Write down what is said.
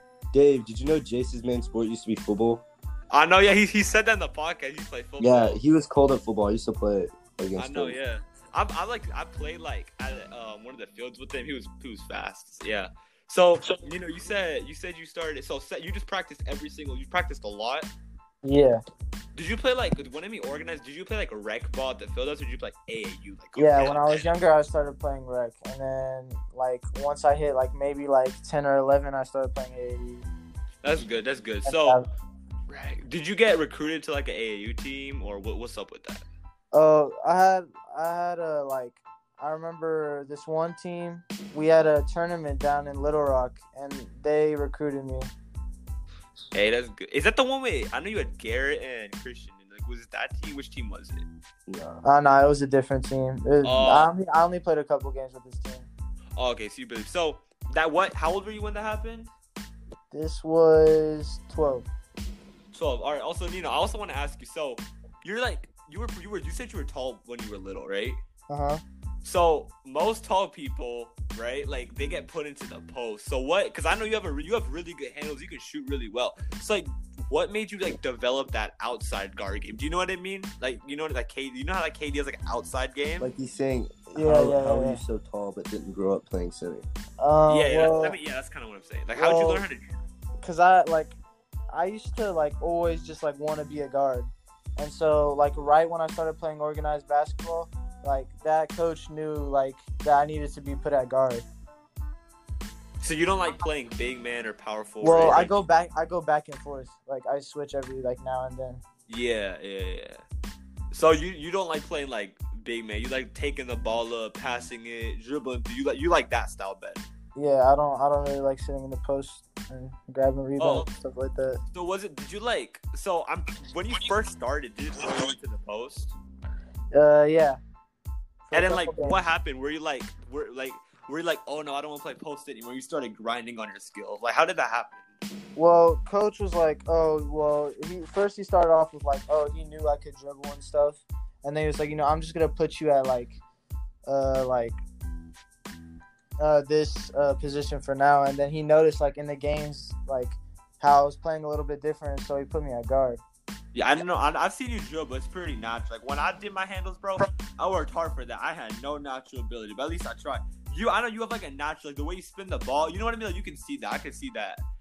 Dave, did you know Jace's main sport used to be football? I know. Yeah, he, he said that in the podcast. He played Yeah, football. he was cold at football. I used to play it against I know. him. Yeah, I, I like I played like at um, one of the fields with him. He was he was fast. Yeah. So you know you said you said you started. So se- you just practiced every single. You practiced a lot. Yeah, Did you play like when I mean organized? Did you play like rec ball at the field house, or did you play AAU? Like yeah. When I was younger, I started playing rec, and then like once I hit like maybe like ten or eleven, I started playing E. eighty. that's good. That's good. So, rec- did you get recruited to like an AAU team, or what, what's up with that? Oh, I had I had a like I remember this one team. We had a tournament down in Little Rock, and they recruited me. Hey, that's good. Is that the one with I know you had Garrett and Christian. and, Like, was it that team? Which team was it? Nah. Oh no, it was a different team. It was- I, Oh. only, I only played a couple games with this team. Oh, okay, so you believe so. That what? How old were you when that happened? This was twelve. 12 all right also nino i also want to ask you so you're like you were you were you said you were tall when you were little right Uh huh. so most tall people right like they get put into the post so what because i know you have a re- you have really good handles you can shoot really well so like what made you like develop that outside guard game do you know what i mean like you know what like kd you know how like kd has like an outside game Like he's saying, Yeah, how, yeah, how yeah. are you so tall but didn't grow up playing center? Um, yeah, yeah, that's- well, I mean, yeah, that's kind of what I'm saying. Like, how did you well- learn how to? because I like I used to like always just like want to be a guard, and so like right when I started playing organized basketball, like that coach knew like that I needed to be put at guard. So you don't like playing big man or powerful? Well, right? I go back. I go back and forth. Like I switch every like now and then. Yeah, yeah, yeah. So you you don't like playing like big man. You like taking the ball up, passing it, dribbling. You like you like that style better. Yeah, I don't. I don't really like sitting in the post and grabbing rebounds Oh. and stuff like that. So was it? Did you like? So I'm when you first started, did it throw you into the post? Uh, yeah. For a And then couple like games. what happened? Were you like were like were you like oh no I don't want to play post anymore? You started grinding on your skills. Like how did that happen? Well, coach was like, "Oh, well." He, first, he started off with like, "Oh, he knew I could dribble and stuff," and then he was like, "You know, I'm just gonna put you at like, uh, like, uh, this uh, position for now." And then he noticed like in the games like how I was playing a little bit different, so he put me at guard. Yeah, I don't know. I, I've seen you drill, but it's pretty natural. Like when I did my handles, bro, I worked hard for that. I had no natural ability, but at least I tried. You, I know you have like a natural, like the way you spin the ball. You know what I mean? Like you can see that. I can see that